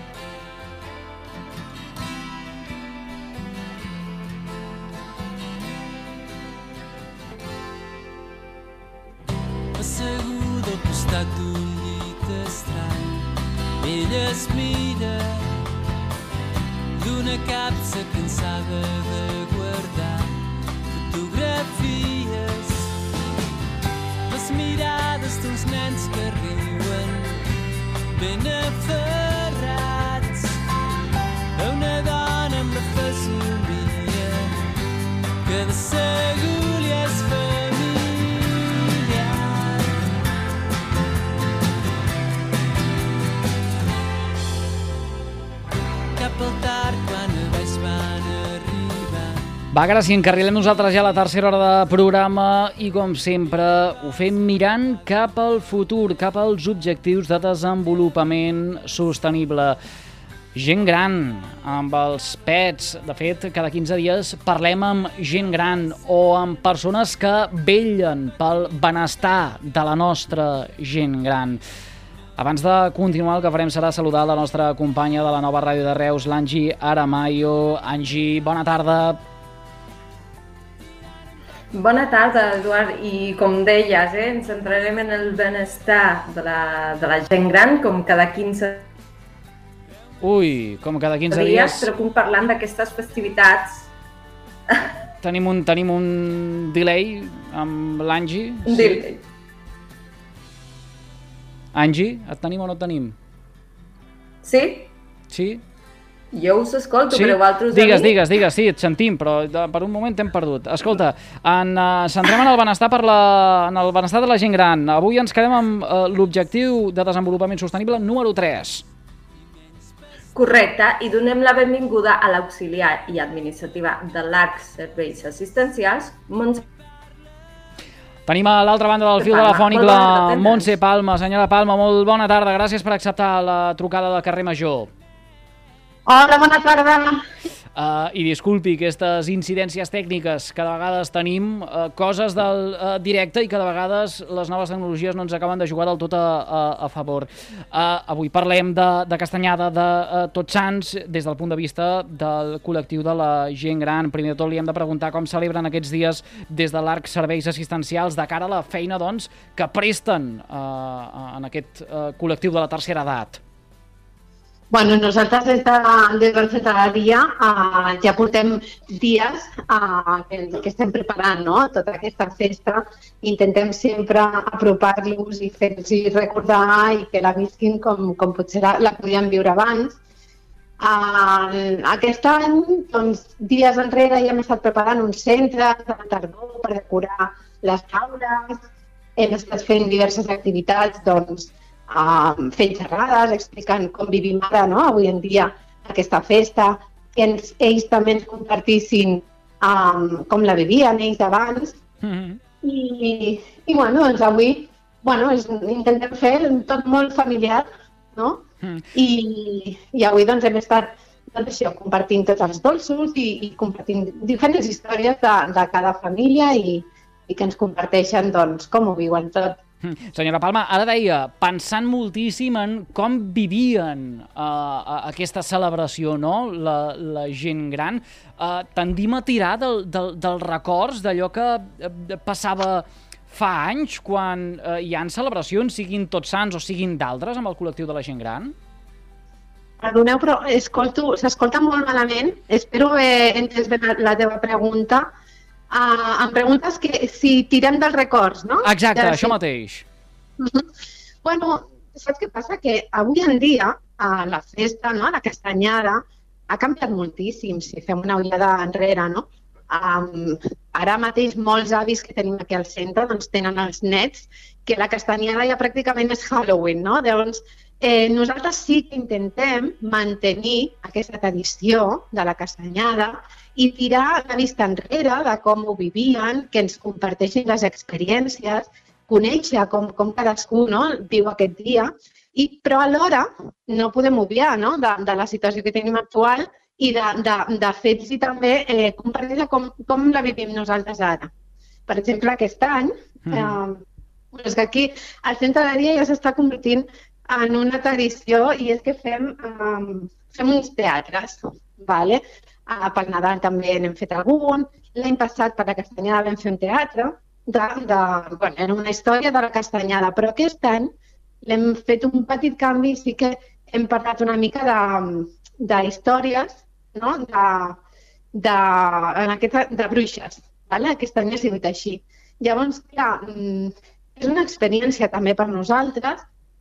asseguda al costat d'un llit estrany. Ella es mira d'una capsa cansada de guardar fotografies. Les mirades dels nens que riuen ben aferrats a una dona amb la fesomia que de segur Va, sí, encarrilem nosaltres ja la tercera hora de programa i, com sempre, ho fem mirant cap al futur, cap als objectius de desenvolupament sostenible. Gent gran, amb els pets. De fet, cada 15 dies parlem amb gent gran o amb persones que vellen pel benestar de la nostra gent gran. Abans de continuar, el que farem serà saludar la nostra companya de la nova ràdio de Reus, l'Angi Aramayo. Angi, bona tarda. Bona tarda, Eduard. I com deies, eh, ens centrarem en el benestar de la, de la gent gran, com cada 15 Ui, com cada 15 dies, dies però puc parlant d'aquestes festivitats. tenim un, tenim un delay amb l'Angi. Un delay. Angi, et tenim o no et tenim? Sí? Sí? Jo us escolto, sí? però vosaltres Digues, digues, digues, sí, et sentim, però de, per un moment t'hem perdut. Escolta, en, uh, centrem en el benestar per la, en el benestar de la gent gran. Avui ens quedem amb uh, l'objectiu de desenvolupament sostenible número 3. Correcte, i donem la benvinguda a l'auxiliar i administrativa de l'ARC Serveis Assistencials, Montse Tenim a l'altra banda del fil telefònic la Montse Palma. Senyora Palma, molt bona tarda. Gràcies per acceptar la trucada del carrer Major. Hola, bona tarda. Uh, I disculpi aquestes incidències tècniques que de vegades tenim, uh, coses del uh, directe i de vegades les noves tecnologies no ens acaben de jugar del tot a, a, a favor. Uh, avui parlem de, de Castanyada de uh, Tots Sants des del punt de vista del col·lectiu de la gent gran. Primer de tot li hem de preguntar com celebren aquests dies des de l'ARC Serveis Assistencials de cara a la feina doncs, que presten uh, en aquest uh, col·lectiu de la tercera edat. Bueno, nosaltres des, de, des del Centralaria uh, ja portem dies uh, que, que estem preparant no? tota aquesta festa. Intentem sempre apropar-los i fer-los recordar i que la visquin com, com potser la, la podien viure abans. Uh, aquest any, doncs, dies enrere ja hem estat preparant un centre de tardor per decorar les taules, hem estat fent diverses activitats doncs, um, fent xerrades, explicant com vivim ara, no? avui en dia, aquesta festa, que ens, ells també ens compartissin um, com la vivien ells abans. Mm -hmm. I, i bueno, doncs avui bueno, és, intentem fer tot molt familiar, no? Mm. I, i avui doncs, hem estat doncs, això, compartint tots els dolços i, i compartint diferents històries de, de cada família i, i que ens comparteixen doncs, com ho viuen tot. Mm. Senyora Palma, ara deia, pensant moltíssim en com vivien uh, aquesta celebració, no?, la, la gent gran, uh, tendim a tirar del, del, dels records d'allò que uh, passava fa anys quan uh, hi han celebracions, siguin tots sants o siguin d'altres, amb el col·lectiu de la gent gran? Perdoneu, però escolto, s'escolta molt malament. Espero haver entès bé la teva pregunta. Uh, em preguntes que si tirem dels records, no? Exacte, Ja, això mateix. Uh -huh. Bueno, saps què passa? Que avui en dia uh, la festa, no? la castanyada, ha canviat moltíssim, si fem una ullada enrere, no? Um, ara mateix molts avis que tenim aquí al centre doncs, tenen els nets que la castanyada ja pràcticament és Halloween, no? Llavors, eh, nosaltres sí que intentem mantenir aquesta tradició de la castanyada i tirar la vista enrere de com ho vivien, que ens comparteixin les experiències, conèixer com, com cadascú no, viu aquest dia, i, però alhora no podem obviar no, de, de la situació que tenim actual i de, de, de fets i també eh, compartir com, com la vivim nosaltres ara. Per exemple, aquest any, Mhm. eh, és que aquí el centre de dia ja s'està convertint en una tradició i és que fem, eh, fem uns teatres, vale? Uh, pel Nadal també n'hem fet algun. L'any passat per la Castanyada vam fer un teatre, de, de, bueno, era una història de la Castanyada, però aquest any l'hem fet un petit canvi, sí que hem parlat una mica de, de històries, no? de, de, en aquest, de bruixes. Vale? Aquest any ha sigut així. Llavors, clar, mm, és una experiència també per nosaltres